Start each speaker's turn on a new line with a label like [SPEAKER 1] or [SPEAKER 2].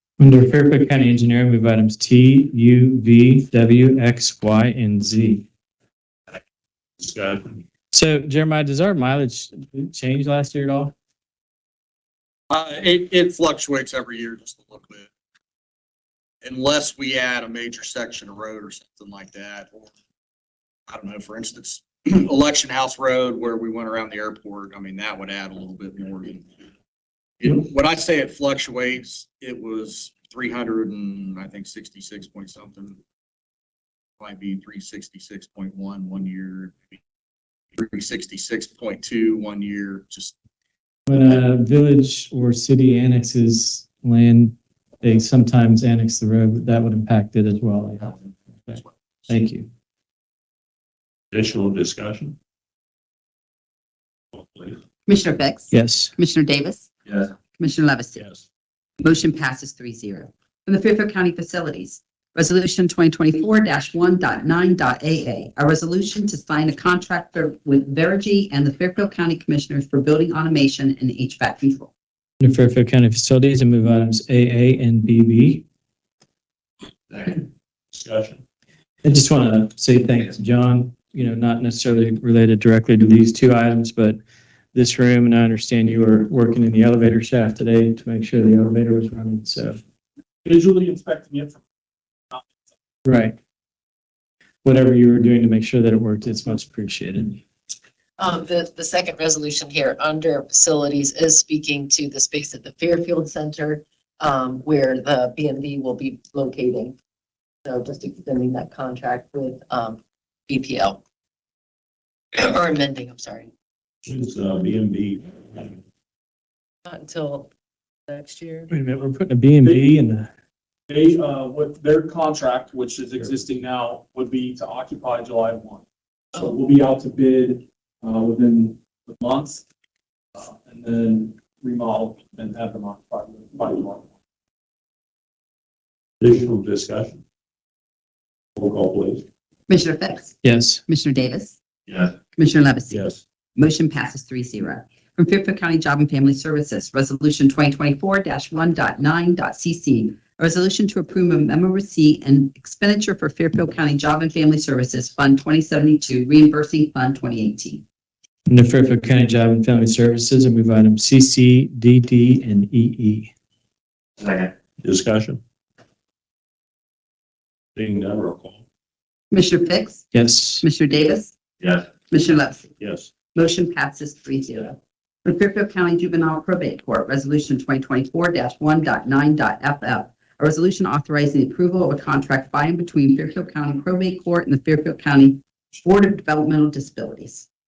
[SPEAKER 1] Under Fairfield County Engineer, move items T, U, V, W, X, Y, and Z.
[SPEAKER 2] Discussion.
[SPEAKER 1] So Jeremiah, does our mileage change last year at all?
[SPEAKER 3] Uh, it, it fluctuates every year just a little bit. Unless we add a major section of road or something like that, or, I don't know, for instance, Election House Road where we went around the airport, I mean, that would add a little bit more. It- When I say it fluctuates, it was three hundred and, I think, sixty-six point something. Might be three sixty-six point one one year, three sixty-six point two one year, just
[SPEAKER 1] When a village or city annexes land, they sometimes annex the road, that would impact it as well. Okay. Thank you.
[SPEAKER 2] Additional discussion? Vote please.
[SPEAKER 4] Commissioner Fix?
[SPEAKER 1] Yes.
[SPEAKER 4] Commissioner Davis?
[SPEAKER 2] Yes.
[SPEAKER 4] Commissioner Levesey?
[SPEAKER 2] Yes.
[SPEAKER 4] Motion passes three zero. From the Fairfield County Facilities, Resolution 2024-1.9.a.a. A resolution to sign a contract for- with Verigy and the Fairfield County Commissioners for building automation and HVAC control.
[SPEAKER 1] Under Fairfield County Facilities, I move items AA and BB.
[SPEAKER 2] Discussion.
[SPEAKER 1] I just want to say thanks, to John, you know, not necessarily related directly to these two items, but this room, and I understand you were working in the elevator shaft today to make sure the elevator was running, so.
[SPEAKER 5] visually inspecting it.
[SPEAKER 1] Right. Whatever you were doing to make sure that it worked, it's much appreciated.
[SPEAKER 6] Um, the, the second resolution here under facilities is speaking to the space at the Fairfield Center, um, where the B and B will be locating. So just extending that contract with, um, BPL. Or amending, I'm sorry,
[SPEAKER 2] Is, uh, B and B,
[SPEAKER 6] not until next year.
[SPEAKER 1] Wait a minute, we're putting a B and B in the,
[SPEAKER 5] They, uh, with their contract, which is existing now, would be to occupy July one. So we'll be out to bid, uh, within the month, uh, and then remodel and have them occupied by July.
[SPEAKER 2] additional discussion? Roll call please.
[SPEAKER 4] Commissioner Fix?
[SPEAKER 1] yes.
[SPEAKER 4] Commissioner Davis?
[SPEAKER 2] Yes.
[SPEAKER 4] Commissioner Levesey?
[SPEAKER 2] Yes.
[SPEAKER 4] Motion passes three zero. From Fairfield County Job and Family Services, Resolution 2024-1.9.c.c. A resolution to approve a memo receipt and expenditure for Fairfield County Job and Family Services Fund 2072 reimbursing Fund 2018.
[SPEAKER 1] Under Fairfield County Job and Family Services, I move items CC, DD, and E, EE.
[SPEAKER 2] Discussion. Seeing none, roll call.
[SPEAKER 4] Commissioner Fix?
[SPEAKER 1] Yes.
[SPEAKER 4] Commissioner Davis?
[SPEAKER 2] Yes.
[SPEAKER 4] Commissioner Levesey?
[SPEAKER 2] Yes.
[SPEAKER 4] Motion passes three zero. From Fairfield County Juvenile Probate Court, Resolution 2024-1.9.f.f. A resolution authorizing the approval of a contract by and between Fairfield County Probate Court and the Fairfield County Board of Developmental Disabilities.